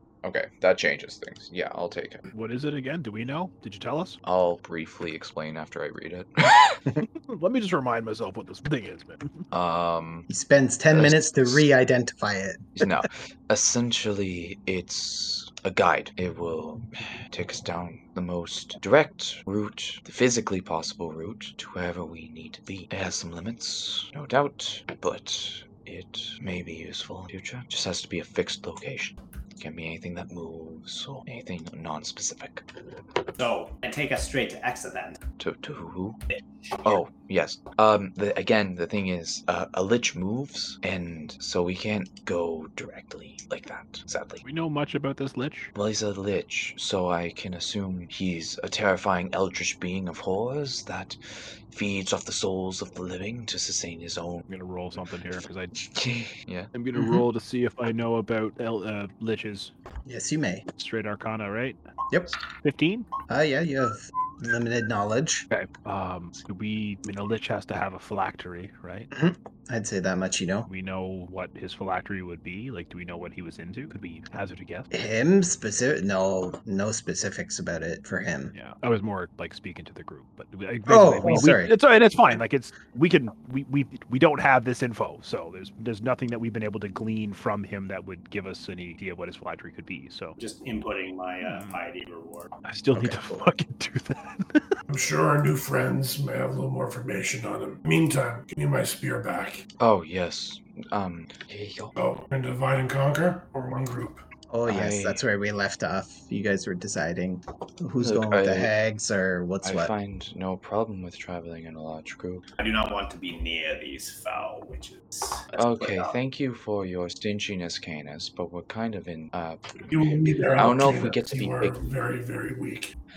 Okay, that changes things. Yeah, I'll take it. What is it again? Do we know? Did you tell us? I'll briefly explain after I read it. Let me just remind myself what this thing is, man. um, He spends ten That's- minutes to re-identify it. no, essentially, it's a guide. It will take us down the most direct route, the physically possible route, to wherever we need to be. It has some limits, no doubt, but it may be useful in the future. Just has to be a fixed location. Can be anything that moves or anything non-specific. So, and take us straight to Exodent. To to who? Oh yes. Um. The, again, the thing is, uh, a lich moves, and so we can't go directly like that. Sadly. Do we know much about this lich? Well, he's a lich, so I can assume he's a terrifying eldritch being of horrors that feeds off the souls of the living to sustain his own. I'm gonna roll something here because I yeah. I'm gonna Mhm. roll to see if I know about el- uh, liches. Yes, you may. Straight Arcana, right? Yep. Fifteen. Uh yeah, you have limited knowledge. Okay. Um, do we. I mean, a lich has to have a phylactery, right? I'd say that much you know. Do we know what his phylactery would be? Like, do we know what he was into? Could we hazard a guess? Him specific no no specifics about it for him. Yeah, I was more like speaking to the group, but we- like, basically, Oh, we, we- oh, sorry. it's all right, it's fine. Like it's we can we, we we don't have this info, so there's there's nothing that we've been able to glean from him that would give us any idea what his flattery could be. So Hmm. Just inputting my uh, piety reward. I still need to Okay. fucking do that. I'm sure our new friends may have a little more information on him. Meantime, give me my spear back. Oh yes. Um. here you go. Oh, and divide and conquer or one group? Oh yes, I- that's where we left off. You guys were deciding who's Look, going with the I- hags or what's I what. find no problem with traveling in a large group. I do not want to be near these foul witches. Let's put it Okay, out. thank you for your stinginess, Canis, but we're kind of in. Uh, You will need their I don't know help, if we Caleb. get to be You are big. very, very weak.